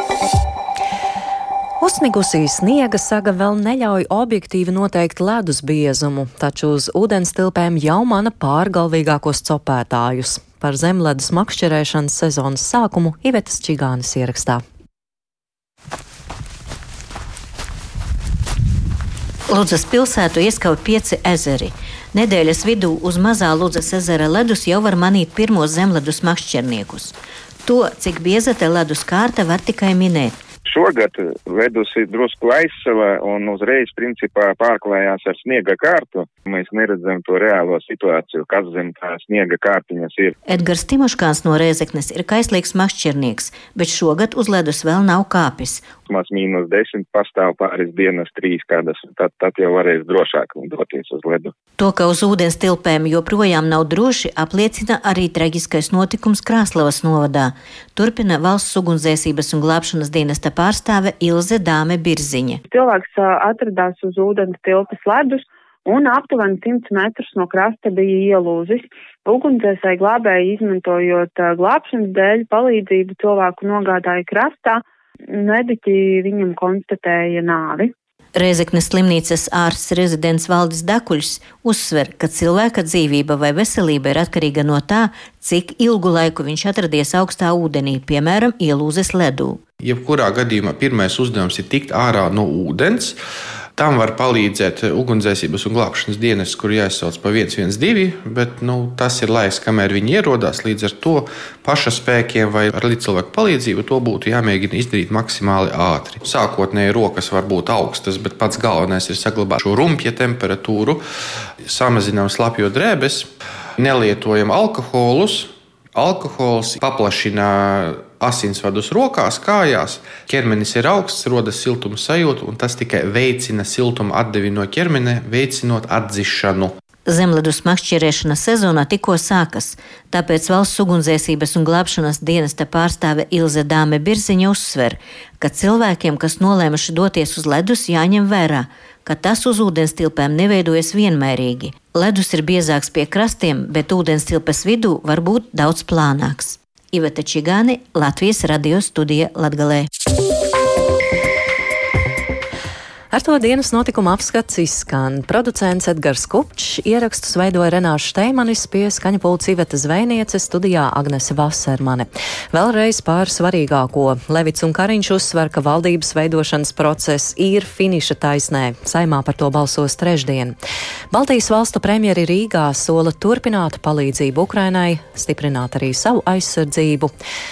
Uzsnigusī sniega saga vēl neļauj objektīvi noteikt ledus biezumu, taču uz ūdens tilpēm jau mana pārgalvīgākos copētājus. Par zemledus makšķerēšanas sezonas sākumu Ivetas Čigānis ierakstā. Ludzas pilsētu ieskauj pieci ezeri. Nedēļas vidū uz mazā Ludzas ezera ledus jau var manīt pirmos zemledus makšķerniekus. To, cik bieza te ledus kārta, var tikai minēt. Šogad vedusi drusku aizsava un uzreiz principā pārklājās ar sniega kārtu. Mēs neredzam to reālo situāciju, kas zem tā sniega kārtiņas ir. Edgars Timoškāns no Rēzeknes ir kaislīgs makšķernieks, bet šogad uz ledus vēl nav kāpis. Maz mīnus desmit pastāv pāris dienas, trīs kādas, tad, tad jau varēs drošāk doties uz ledu. To, ka uz ūdens tilpēm joprojām nav droši, apliecina arī traģiskais notikums Krāslavas novadā. Turpina valsts ugunsdzēsības un glābšanas dienesta pārstāve Ilze Dāme Birziņa. Cilvēks atradās uz ūdens tilpas ledus un aptuveni 100 metrus no krasta bija ielūzis. Ugunsdzēsēji glābēji izmantojot glābšanas dēļ palīdzību cilvēku nogādāja krastā, mediķi viņam konstatēja nāvi. Reizeknes slimnīcas ārsts rezidents Valdis Dakuļs uzsver, ka cilvēka dzīvība vai veselība ir atkarīga no tā, cik ilgu laiku viņš atradies augstā ūdenī, piemēram, ielūzes ledū. Jebkurā gadījumā pirmais uzdevums ir tikt ārā no ūdens. Tam var palīdzēt ugunsdzēsības un glābšanas dienas, kur jāizsauc pa 112, bet nu, tas ir laiks, kamēr viņi ierodas. Līdz ar to paša spēkiem vai ar līdzcilvēku palīdzību to būtu jāmēģina izdarīt maksimāli ātri. Sākotnēji rokas var būt augstas, bet pats galvenais ir saglabāt šo rumpja temperatūru, samazinām slapjo drēbes, nelietojam alkoholus. Alkohols paplašina asinsvadus rokās, kājās, ķermenis ir augsts, rodas siltuma sajūta, un tas tikai veicina siltuma atdevi no ķermeņa, veicinot atdzišanu. Zemledus makšķerēšana sezonā tikko sākas, tāpēc valsts ugunsdzēsības un glābšanas dienesta pārstāve Ilze Dāme Birziņa uzsver, ka cilvēkiem, kas nolēmuši doties uz ledus, jāņem vērā, ka tas uz ūdenstilpēm neveidojas vienmērīgi. Ledus ir biezāks pie krastiem, bet ūdenstilpes vidū var būt daudz plānāks. Iveta Čigāne, Latvijas radio studija Latgalē. Ar to dienas notikuma apskats izskan. Producents Edgars Kupčs ierakstus veidoja Renāša Steimanis pie skaņa pulca Iveta Zvejniece studijā Agnese Vasermane. Vēlreiz pār svarīgāko. Levits un Kariņš uzsver, ka valdības veidošanas process ir finiša taisnē. Saimā par to balsos trešdien. Baltijas valstu premjeri Rīgā sola turpināt palīdzību Ukrainai, stiprināt arī savu aizsardzību.